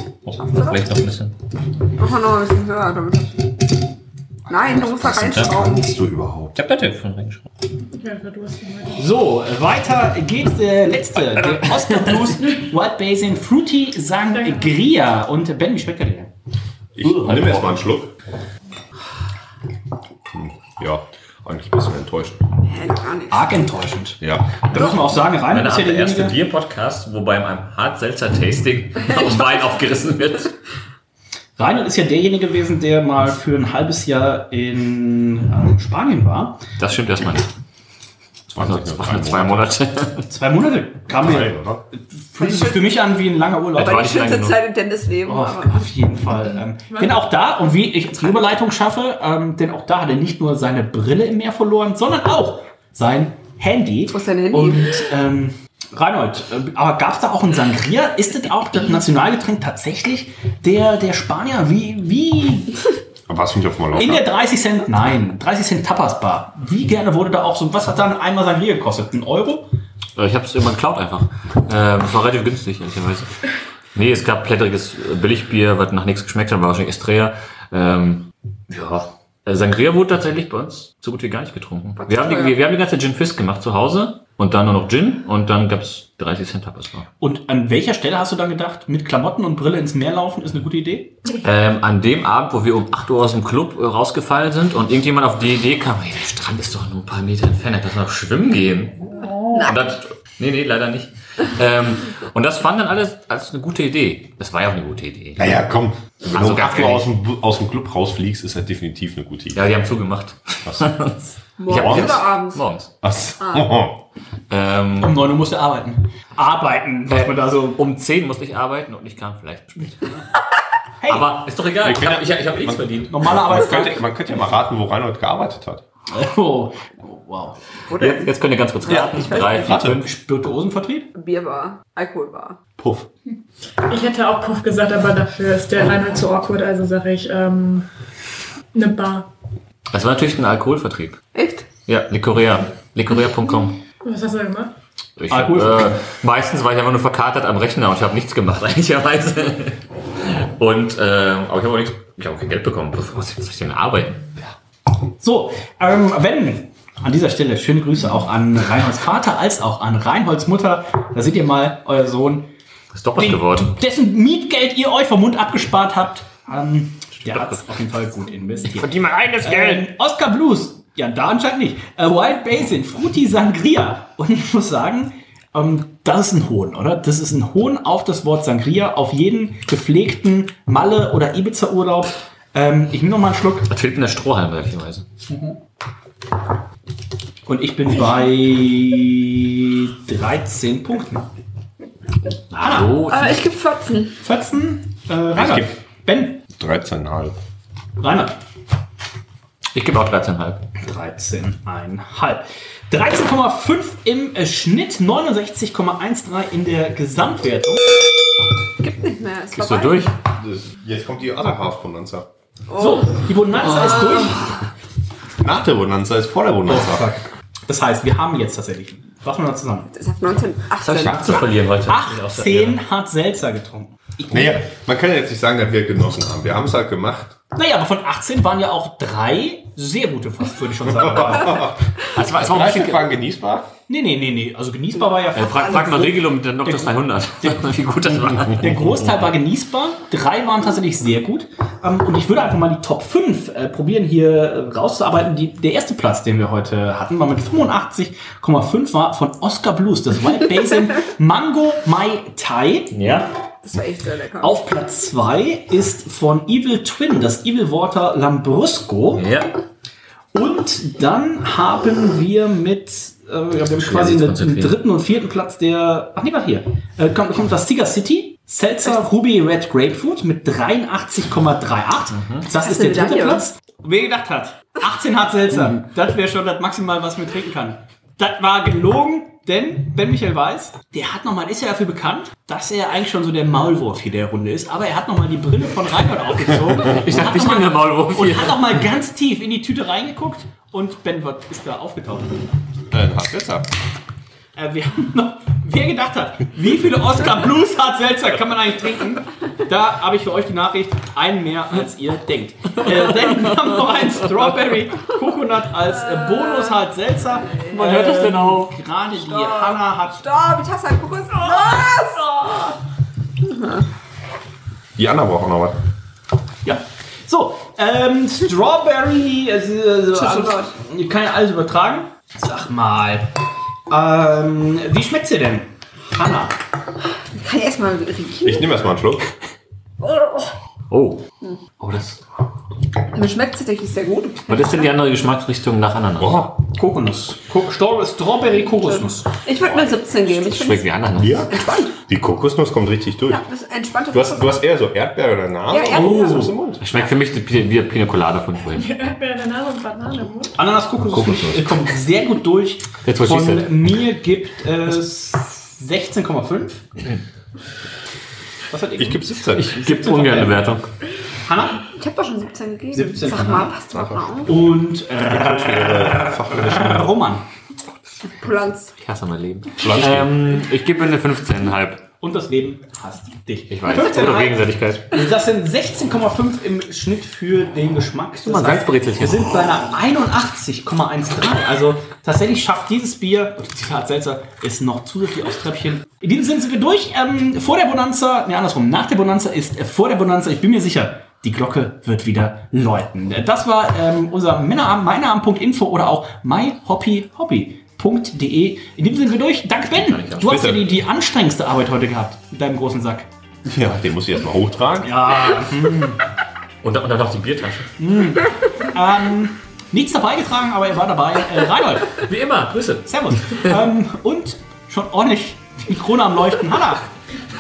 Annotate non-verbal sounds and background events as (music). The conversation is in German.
Oh, vielleicht noch ein bisschen. Mach mal noch ein bisschen höher. Damit das- Nein, du musst da reinschrauben. du überhaupt? Ich habe da Telefon reingeschaut. So, weiter geht's. Der letzte, der Oscar Blues White Basin Fruity Sangria. Und Ben, wie schmeckt der dir? Ich nehme erst mal einen Schluck. Hm, ja, eigentlich ein bisschen enttäuschend. Hä, gar nicht. Arg enttäuschend. Ja. Da muss man auch sagen, Reinhard Meine ist Art ja der erste derjenige. Bier-Podcast, wo bei einem Hart-Seltzer-Tasting auf Wein aufgerissen wird. Reinhard ist ja derjenige gewesen, der mal für ein halbes Jahr in ähm, Spanien war. Das stimmt erstmal nicht. Das waren das waren zwei Monate. Zwei Monate kam mir. oder? Fühlt sich für mich an wie ein langer Urlaub. Das war Weil die nicht lang schönste genug. Zeit in Dennis Leben. Auf, aber- auf jeden Fall. Ähm, ich bin auch da und wie ich jetzt die Überleitung schaffe, ähm, denn auch da hat er nicht nur seine Brille im Meer verloren, sondern auch sein Handy. Wo ist dein Handy? Und ähm, Reinhold, äh, aber gab es da auch ein Sangria? Ist das auch das Nationalgetränk tatsächlich der, der Spanier? Wie, wie Aber hast du nicht auf Mallorca? in der 30 Cent, nein, 30 Cent Tapas Bar. Wie gerne wurde da auch so, was hat dann einmal Sangria gekostet? Ein Euro? Äh, Ich habe es immer geklaut einfach. Ähm, es war relativ günstig, ehrlicherweise. Nee, es gab plätteriges äh, Billigbier, was nach nichts geschmeckt hat, war wahrscheinlich Estrella. Ähm, ja. Äh, Sangria wurde tatsächlich bei uns so gut wie gar nicht getrunken. Wir haben, die, wir, wir haben die ganze Gin Fizz gemacht zu Hause und dann nur noch Gin und dann gab es 30 Cent Tapas noch. Und an welcher Stelle hast du dann gedacht, mit Klamotten und Brille ins Meer laufen ist eine gute Idee? Ähm, an dem Abend, wo wir um 8 Uhr aus dem Club äh, rausgefallen sind und irgendjemand auf die Idee kam, hey, der Strand ist doch nur ein paar Meter entfernt, da kann man doch schwimmen gehen. Und das, nee, nee, leider nicht. ähm, und das fanden dann alles als eine gute Idee. Das war ja auch eine gute Idee. Naja, komm. Wenn Also, du ganz Afro ehrlich. aus dem, Bu- aus dem Club rausfliegst, ist das definitiv eine gute Idee. Ja, die haben zugemacht. (laughs) Was? Morgens oder abends? Morgens. Was? Ah. Ähm, Um 9 Uhr musst du arbeiten. Äh, Arbeiten, was man da so um 10 musste ich arbeiten und ich kam vielleicht spät. Hey. Aber ist doch egal. Ich, Wir können- hab- ich, ich habe nichts (laughs) verdient. Normaler Man Arbeitstag. könnte, man könnte ja mal raten, wo Reinhold gearbeitet hat. Oh, wow. Jetzt, jetzt könnt ihr ganz kurz raten. Drei, vier, Warte. fünf. Spirituosenvertrieb? Bierbar, Alkoholbar. Puff. Ich hätte auch Puff gesagt, aber dafür ist der Reinhold zu awkward, also sage ich, ähm, eine Bar. Das war natürlich ein Alkoholvertrieb. Echt? Ja, Licorea. Licorea.com. Was hast du da gemacht? Ich hab, Alkohol? äh, meistens war ich einfach nur verkatert am Rechner und ich habe nichts gemacht, (laughs) eigentlicherweise. Und, äh, aber ich habe auch, nichts- ich hab auch kein Geld bekommen. Was was soll ich denn arbeiten? So, ähm, wenn an dieser Stelle schöne Grüße auch an Reinholds Vater als auch an Reinholds Mutter. Da seht ihr mal, euer Sohn. Ist doch was geworden. Dessen Mietgeld ihr euch vom Mund abgespart habt. Ähm, der hat es auf jeden Fall gut investiert. Verdient mal eigenes Geld. Ähm, Oscar Blues. Ja, da anscheinend nicht. Äh, Wild Basin, Fruity Sangria. Und ich muss sagen, ähm, das ist ein Hohn, oder? Das ist ein Hohn auf das Wort Sangria, auf jeden gepflegten Malle- oder Ibiza-Urlaub. Ähm, ich nehme noch mal einen Schluck. Was fehlt denn der Strohhalm, ehrlicherweise? Und ich bin bei 13 Punkten. Hallo. Aber ich gebe 14. 14? Äh, Rainer. Ben. 13,5. Rainer. Ich gebe auch 13,5. 13,5. 13,5 im äh, Schnitt, 69,13 in der Gesamtwertung. (laughs) Nicht mehr. Ist du vorbei. durch? Jetzt kommt die other half Bonanza. So, die Bonanza Oh. ist durch. Nach der Bonanza ist vor der Ah. Oh, Bonanza. fuck. Das heißt, wir haben jetzt tatsächlich. Fassen wir mal zusammen. Das ist auf 19, 18. heute. 18 hat Seltzer getrunken. Naja, man kann ja jetzt nicht sagen, dass wir genossen haben. Wir haben es halt gemacht. Naja, aber von 18 waren ja auch drei sehr gute, fast würde ich schon (laughs) sagen. Es war, es war ein bisschen- waren genießbar? Nee, nee, nee, nee. Also genießbar war ja Äh, frag, alle frag mal gut. Regelung der Noctis 300. Sag mal, Wie gut das war. Der Großteil war genießbar, drei waren tatsächlich sehr gut. Ähm, und ich würde einfach mal die Top 5 äh, probieren, hier äh, rauszuarbeiten. Die, der erste Platz, den wir heute hatten, war mit 85,5 war von Oscar Blues, das Wild (laughs) Basin Mango Mai Tai. Ja. Das war echt sehr lecker. Auf Platz 2 ist von Evil Twin das Evil Water Lambrusco. Ja. Und dann haben wir mit äh, ja, wir haben Schwer, quasi einen, einen sich zu konzentrieren. dritten und vierten Platz der. Ach nee, war hier. Äh, kommt, kommt das Tiger City. Seltzer Ruby Red Grapefruit mit 83,38. Das Hast ist du der eine dritte Medaille? Platz. Wer gedacht hat, 18 hat Seltzer. Das wäre schon das Maximal, was man trinken kann. Das war gelogen, denn Ben Michael Weiß, der hat nochmal, ist ja dafür bekannt, dass er eigentlich schon so der Maulwurf hier der Runde ist, aber er hat nochmal die Brille von Reinhold aufgezogen. Ich Und dachte, hat ich noch bin mal- der Maulwurf Und hier. hat nochmal ganz tief in die Tüte reingeguckt und Ben wird- ist da aufgetaucht. Äh, hast besser. Äh, wir haben noch, wer gedacht hat, wie viele Oscar Blues hat Seltzer kann man eigentlich trinken? Da habe ich für euch die Nachricht, einen mehr als ihr denkt. Äh, denn wir haben noch einen Strawberry Coconut als äh, Bonus hat Seltzer. Wann hört das denn auf? Gerade die Hanna hat. Stopp, ich hasse einen Kokos. Was? Die anderen brauchen noch was. Ja. So, ähm, Strawberry. Äh, äh, äh, kann ja alles übertragen. Sag mal. Ähm, wie schmeckt sie denn? Hanna. Kann ich erstmal riechen? Ich nehme erstmal einen Schluck. Oh. Oh. Oh, das. Mir schmeckt es tatsächlich sehr gut. Was ist denn die andere Geschmacksrichtung nach Ananas? Oh, Kokosnuss. Ko- Stra- Strawberry Kokosnuss. Ich würde mir 17 geben. Ich finde Schmeckt wie Ananas. Ja. Die Kokosnuss kommt richtig durch. das ist entspannter Du, hast, du hast eher so Erdbeere oder Nase. Ja, Erdbeere. Oh, so im Mund. Das schmeckt für mich wie wie Pina Colada von vorhin. Erdbeere, Banane und Banane im Mund. Ananas Kokosnuss, äh, Kokosnuss. kommt sehr gut durch. That's what she said. Von mir gibt es 16,5. Was hat ihr? Ich gebe 17. Ich gebe ungern eine Wertung. Hanna? Ich habe doch schon 17 gegeben. 17 Sag mal, passt doch mal auf. Und äh, Roman. Pulanz. Ich hasse mein Leben. Schlanzki. Ähm, ich gebe eine 15,5. Und das Leben hasst dich. Ich weiß. Oder Gegenseitigkeit. Das sind 16,5 im Schnitt für den Geschmack. Das mal ein heißt, Salzbrezelchen. Wir sind bei einer 81,13. Also tatsächlich schafft dieses Bier, und diese Art Seltzer, ist noch zusätzlich aufs Treppchen. In diesem Sinne sind wir durch. Ähm, vor der Bonanza, ne andersrum, nach der Bonanza ist äh, vor der Bonanza, ich bin mir sicher, die Glocke wird wieder läuten. Äh, Das war ähm, unser Männerabend, meinerabend.info oder auch myhobbyhobby.de. In dem Sinne sind wir durch. Dank Ben. Du hast ja die, die anstrengendste Arbeit heute gehabt mit deinem großen Sack. Ja, den muss ich erstmal hochtragen. Ja. Und, da- und dann noch die Biertasche. Ähm, nichts dabei getragen, aber er war dabei. Äh, Reinhold, Wie immer, Grüße. Servus. ähm, und schon ordentlich die Krone am Leuchten. Hanna,